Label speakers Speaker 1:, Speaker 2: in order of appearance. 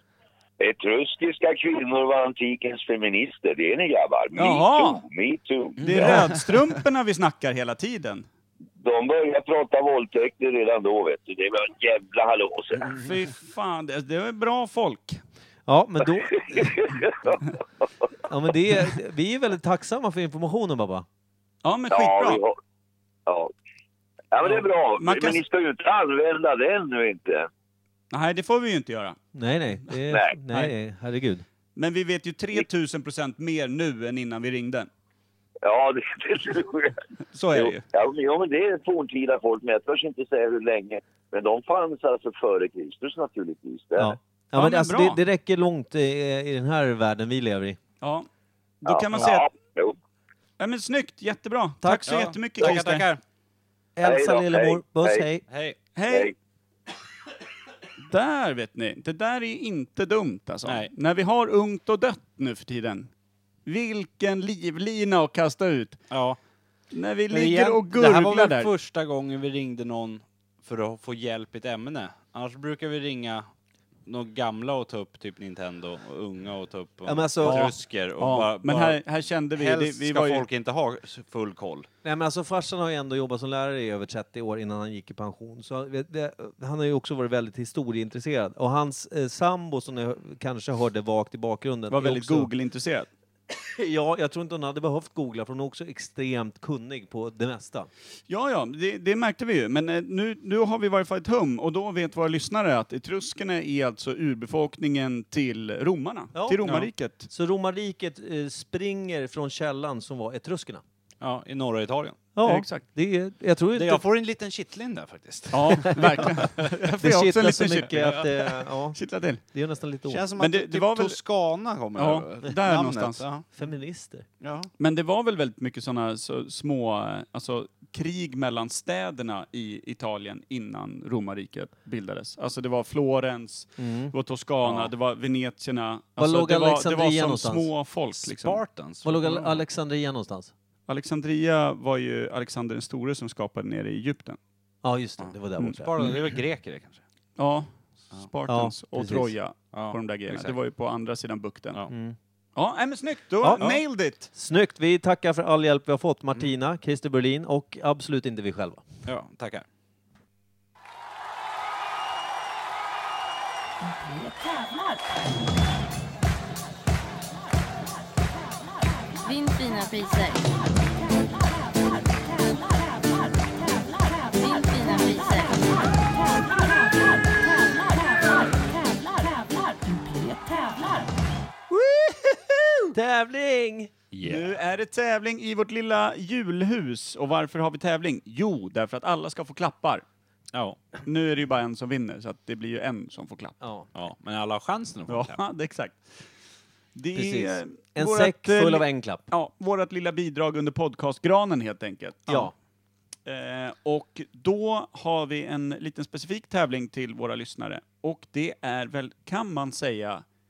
Speaker 1: Etruskiska kvinnor var antikens feminister, det är ni grabbar.
Speaker 2: Jaha.
Speaker 1: Metoo, metoo.
Speaker 2: Det är
Speaker 1: Ja.
Speaker 2: rödstrumporna vi snackar hela tiden.
Speaker 1: De började prata våldtäkter redan då, vet du. Det var en jävla hallå sen.
Speaker 2: Fy fan, det, det är bra folk.
Speaker 3: Ja, men då... ja, men det är... Vi är väldigt tacksamma för informationen, Baba.
Speaker 2: Ja, men
Speaker 1: Ja, vi
Speaker 2: skitbra.
Speaker 1: har... ja. ja, men det är bra.
Speaker 2: Man kan-
Speaker 1: Men ni ska ju inte använda den nu inte.
Speaker 2: Nej, det får vi ju inte göra.
Speaker 3: Nej, nej. Det är...
Speaker 1: Nej.
Speaker 3: nej, herregud.
Speaker 2: Men vi vet ju 3000 procent mer nu än innan vi ringde.
Speaker 1: Ja, det, det tror jag.
Speaker 2: Så är det ju.
Speaker 1: Ja, men- ja, men det är forntida folk, men jag törs inte säga hur länge. Men de fanns alltså före Kristus naturligtvis. Det-
Speaker 3: Ja. Ja,
Speaker 2: Ja,
Speaker 3: men
Speaker 2: men
Speaker 3: alltså,
Speaker 2: bra.
Speaker 3: det, det räcker långt eh, i den här världen vi lever i.
Speaker 2: Ja. Då
Speaker 1: Ja.
Speaker 2: kan man säga
Speaker 1: Ja,
Speaker 2: att,
Speaker 1: jo.
Speaker 2: ja, men snyggt, jättebra. Tack, så
Speaker 4: Ja.
Speaker 2: jättemycket
Speaker 4: Tackar,
Speaker 2: Christer.
Speaker 4: tackar.
Speaker 1: Hej
Speaker 3: Elsa
Speaker 1: då,
Speaker 3: Lillemor,
Speaker 1: hej,
Speaker 3: buss
Speaker 1: hej.
Speaker 3: hej.
Speaker 4: Hej.
Speaker 2: Hej!
Speaker 1: Hej.
Speaker 2: Där vet ni, det där är inte dumt alltså.
Speaker 4: Nej.
Speaker 2: När vi har ungt och dött nu för tiden. Vilken livlina att kasta ut.
Speaker 4: Ja.
Speaker 2: När vi
Speaker 4: Men
Speaker 2: ligger
Speaker 4: igen,
Speaker 2: och
Speaker 4: det här var
Speaker 2: gurglar
Speaker 4: väl
Speaker 2: där.
Speaker 4: första gången vi ringde någon för att få hjälp i ett ämne. Annars brukar vi ringa någon gamla och ta upp typ Nintendo och unga och ta upp
Speaker 3: men alltså-
Speaker 4: och trusker och
Speaker 2: ja,
Speaker 4: bara,
Speaker 2: men
Speaker 4: bara
Speaker 2: här, här kände vi, det,
Speaker 4: helst
Speaker 2: vi
Speaker 4: ska
Speaker 2: var ju,
Speaker 4: folk inte ha full koll.
Speaker 3: Nej, men alltså, farsan har ju ändå jobbat som lärare i över 30 år innan han gick i pension. Så vet- det, han har ju också varit väldigt historieintresserad. Och hans eh, sambo, som ni kanske hörde vagt i bakgrunden...
Speaker 2: var
Speaker 3: är
Speaker 2: väldigt
Speaker 3: också,
Speaker 2: Google-intresserad.
Speaker 3: Ja, jag tror inte hon hade behövt googla, för hon är också extremt kunnig på det mesta.
Speaker 2: Ja, ja, det, det märkte vi ju. Men eh, nu, nu har vi i varje fall ett hum och då vet våra lyssnare att etruskerna är alltså urbefolkningen till romarna,
Speaker 3: Ja.
Speaker 2: till romarriket.
Speaker 3: Så romarriket eh, springer från källan som var etruskerna.
Speaker 4: Ja, i norra Italien.
Speaker 3: Ja,
Speaker 2: exakt.
Speaker 3: Det är, jag tror inte...
Speaker 4: Det, jag får en liten kittling där faktiskt.
Speaker 2: Ja, verkligen. Jag
Speaker 3: det
Speaker 2: får jag också en
Speaker 3: kittlar så
Speaker 2: liten
Speaker 3: mycket
Speaker 2: kittling.
Speaker 3: att det, ja,
Speaker 2: Kittla till.
Speaker 3: det är nästan lite ont.
Speaker 4: Känns som
Speaker 2: Men
Speaker 4: att
Speaker 2: det-
Speaker 4: det,
Speaker 2: det
Speaker 4: typ
Speaker 2: var väl-
Speaker 4: Toscana kommer
Speaker 2: Ja,
Speaker 4: här.
Speaker 2: där
Speaker 4: Namnet,
Speaker 2: någonstans.
Speaker 4: Ja.
Speaker 3: Feminister.
Speaker 4: Ja.
Speaker 2: Men det var väl väldigt mycket sådana så, små eh, alltså, krig mellan städerna i Italien innan romarriket bildades. Alltså det var Florens, det var Toscana,
Speaker 4: Ja.
Speaker 2: det var Venetierna.
Speaker 3: Var
Speaker 2: Alltså,
Speaker 3: låg
Speaker 2: det, var, det var
Speaker 3: Alexandria
Speaker 2: som
Speaker 3: någonstans?
Speaker 2: små folk. Liksom.
Speaker 4: Spartans.
Speaker 3: Var låg Al- Alexandria någonstans?
Speaker 2: Alexandria var ju Alexander den store som skapade nere i Egypten.
Speaker 3: Ja, just det. Det var där
Speaker 2: Mm.
Speaker 3: borta.
Speaker 4: Spartans, det är väl greker det kanske?
Speaker 2: Ja, Spartans
Speaker 3: Ja,
Speaker 2: och
Speaker 3: precis.
Speaker 2: Troja
Speaker 4: Ja,
Speaker 2: på de där grejerna.
Speaker 4: exakt.
Speaker 2: Det var ju på andra sidan bukten. Ja,
Speaker 4: Ja.
Speaker 3: Mm.
Speaker 2: nej, men snyggt! Då
Speaker 3: Ja.
Speaker 2: nailed it!
Speaker 3: Snyggt! Vi tackar för all hjälp vi har fått, Martina, Christer Berlin och absolut inte vi själva.
Speaker 4: Ja, tackar.
Speaker 5: Vinn fina priser. Vinn fina priser.
Speaker 3: Tävling!
Speaker 2: Nu är det tävling i vårt lilla julhus. Och varför har vi tävling? Jo, därför att alla ska få klappar.
Speaker 4: Ja.
Speaker 2: Nu är det ju bara en som vinner, så att det blir ju en som får klapp.
Speaker 3: Ja.
Speaker 4: ja, men alla har chansen att få klapp.
Speaker 2: Ja, det är exakt. Det
Speaker 3: Precis.
Speaker 2: är
Speaker 3: En
Speaker 2: vårat,
Speaker 3: säck
Speaker 2: eh,
Speaker 3: full
Speaker 2: li-
Speaker 3: av en klapp.
Speaker 2: Ja, vårt lilla bidrag under podcastgranen helt enkelt.
Speaker 3: Ja.
Speaker 2: Eh, och då har vi en liten specifik tävling till våra lyssnare. Och det är väl, kan man säga,